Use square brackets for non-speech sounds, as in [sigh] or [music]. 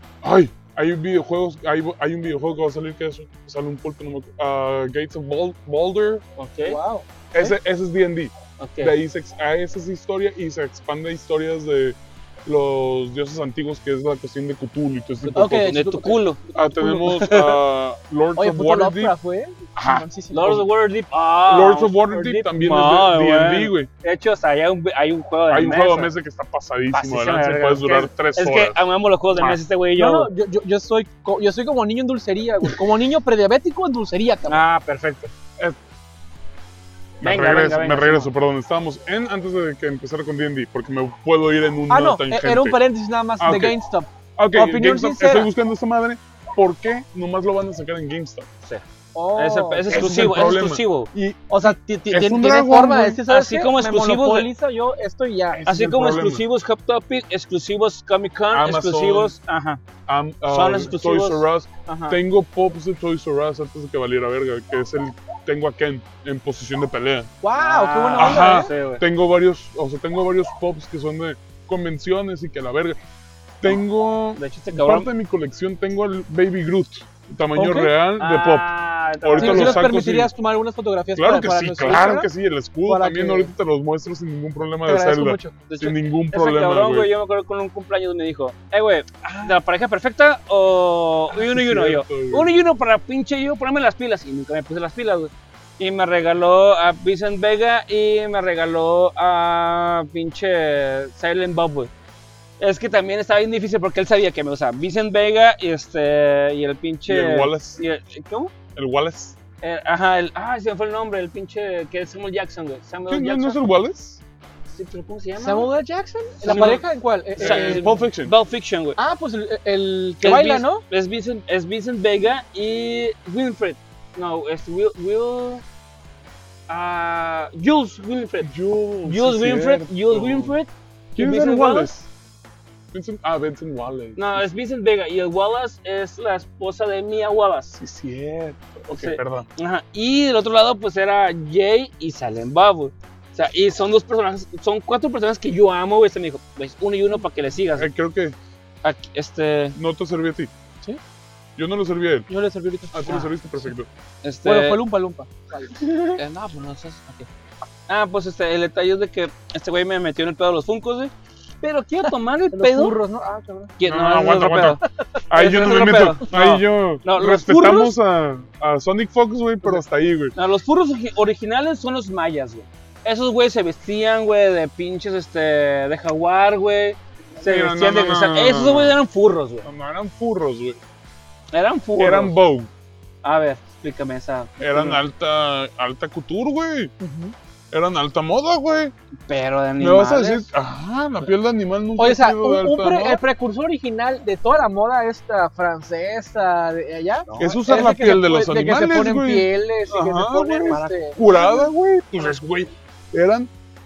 ay, hay videojuegos, hay, hay un videojuego que va a salir que es, sale un pulpo no me acu- ah, Gates of Bal- Balder. Ok. Wow. Ese, ese es D&D. Ok. De ahí se, ex- a esa es historia y se expande a historias de los dioses antiguos que es la cuestión de Cthulhu y todo ese tipo de Ok. cosas. De tu culo. Ah, tenemos a Lords Oye, of puto Waterdeep. Lovecraft, güey. Ajá. Chingoncísimo. Lords of Waterdeep. Ah, Lords of Waterdeep también Ah, es de bueno. D&D, güey. De hecho, hasta allá hay un, hay un juego de Hay un mesa. juego de mesa que está pasadísimo, Pasísimo de ¿verdad? Se verga, puedes es durar que- tres Es que horas. amamos los juegos de Más. mesa este güey y yo. No, no, güey. yo, yo, yo soy, co- yo soy como niño en dulcería, güey. Como niño prediabético en dulcería, cabrón. Ah, perfecto. Me Venga, regreso, venga, venga, me regreso, perdón. Estábamos en antes de que empezara con D&D, porque me puedo ir en un Ah, no, tangente. e- era un paréntesis nada más Ah, de ok. GameStop. Ok, opinión GameStop, sincera. estoy buscando esta madre. ¿Por qué nomás lo van a sacar en GameStop? Oh. Es, es ese es exclusivo, el es, problema. exclusivo. Y o sea, ti- ti- es tiene un tiene dragón, forma. güey. Es que, ¿sabes Así qué? como Me exclusivos de- monopolizo yo esto y ya. Ese es Así el como problema. exclusivos Hot Topic, exclusivos Comic Con, Amazon. exclusivos. Ajá, am- ah, Son exclusivos. Toys R Us. ajá. Tengo Pops de Toys R Us antes de que valiera verga, que es el... Tengo a Ken en posición de pelea. ¡Wow! ¡Qué buena onda! Ah, Ajá. ¿eh? Sí, güey. Tengo varios, o sea, tengo varios Pops que son de convenciones y que la verga. Tengo... De hecho, este Parte cabrón. de mi colección tengo al Baby Groot, tamaño Ok. real de Pop. Ah, está Ahorita Si bien. lo nos saco, permitirías tomar algunas fotografías Claro para, que para sí, nuestro claro Instagram? que sí. El escudo Para también que- ahorita te los muestro sin ningún problema Te de agradezco Zelda. mucho. De hecho, Sin ningún Ese problema, cabrón, güey, güey. yo me acuerdo con un cumpleaños donde me dijo, eh, güey, ¿la pareja perfecta o Ah, sí, uno y uno? Yo, cierto, güey. uno y uno para pinche yo ponerme las pilas. Y nunca me puse las pilas, güey. Y me regaló a Vincent Vega y me regaló a pinche Silent Bob, güey. Es que también estaba bien difícil porque él sabía que me usaba Vincent Vega y este y el Y pinche... el Wallace. y el- ¿Cómo? El Wallace. Eh, ajá, el, ah, se me fue el nombre, el pinche que es Samuel Jackson, güey. ¿Qué, Samuel ¿No, no es Jackson. el Wallace? Sí, pero ¿Cómo se llama? ¿Samuel L. Jackson? ¿La Sí, pareja en cuál? Eh, Sí. eh, Eh, Pulp Fiction. Pulp Fiction, güey. ah, pues el, el que Es baila, Vince- ¿no? Es Vincent, es Vincent Vega y Wilfred. No, es Will. Will ah, Jules Wilfred. Jules. Jules Oh, sí, Wilfred. cierto. Jules Wilfred. ¿Quién es el Vincent Wallace? Vincent- ah, Vincent Wallace. No, es Vincent Vega. Y el Wallace es la esposa de Mia Wallace. Sí, cierto. Ok, Sí. perdón. Ajá. Y del otro lado, pues era Jay y Salem Babu. O sea, y son dos personajes, son cuatro personas que yo amo, güey. Se me dijo, pues uno y uno para que le sigas. Eh, creo que Aquí, este, no te serví a ti. ¿Sí? Yo no lo serví a él. Yo le serví ahorita. Ah, tú Ah. lo serviste [laughs] perfecto. este. Bueno, fue Lumpa Lumpa. Eh, no, pues no es eso, ok. Ah, pues este, el detalle es de que este güey me metió en el pedo de los funcos, güey. Pero [laughs] quiero tomar el Los pedo. burros, ¿no? Ah, cabrón. que- No, aguanta, es otro aguanta. pedo. Ahí Ese yo es no otro me meto. pedo. Ahí No. yo. No, los respetamos a, a Sonic Fox, güey, pero hasta ahí, güey. No, los furros orgi- originales son los mayas, güey. Esos güeyes se vestían, güey, de pinches, este, de jaguar, güey. Se Mira, vestían no, de no, no, cristal. no, no, Esos no. güeyes eran furros, güey. No eran furros, güey. Eran furros. Eran bow. A ver, explícame esa. Eran Ujú. alta, alta couture, güey. Eran alta moda, güey. Pero de Me vas a animales. decir, ah, la piel de animal nunca Oye, o ha sea, sido de un, un alta pre- el moda. precursor original de toda la moda esta francesa de allá. No, Es usar la que piel se de pone- los que se animales, ponen güey. pieles y que Ajá, se ponen güey. este, Curada, güey. Pues es, güey. Eran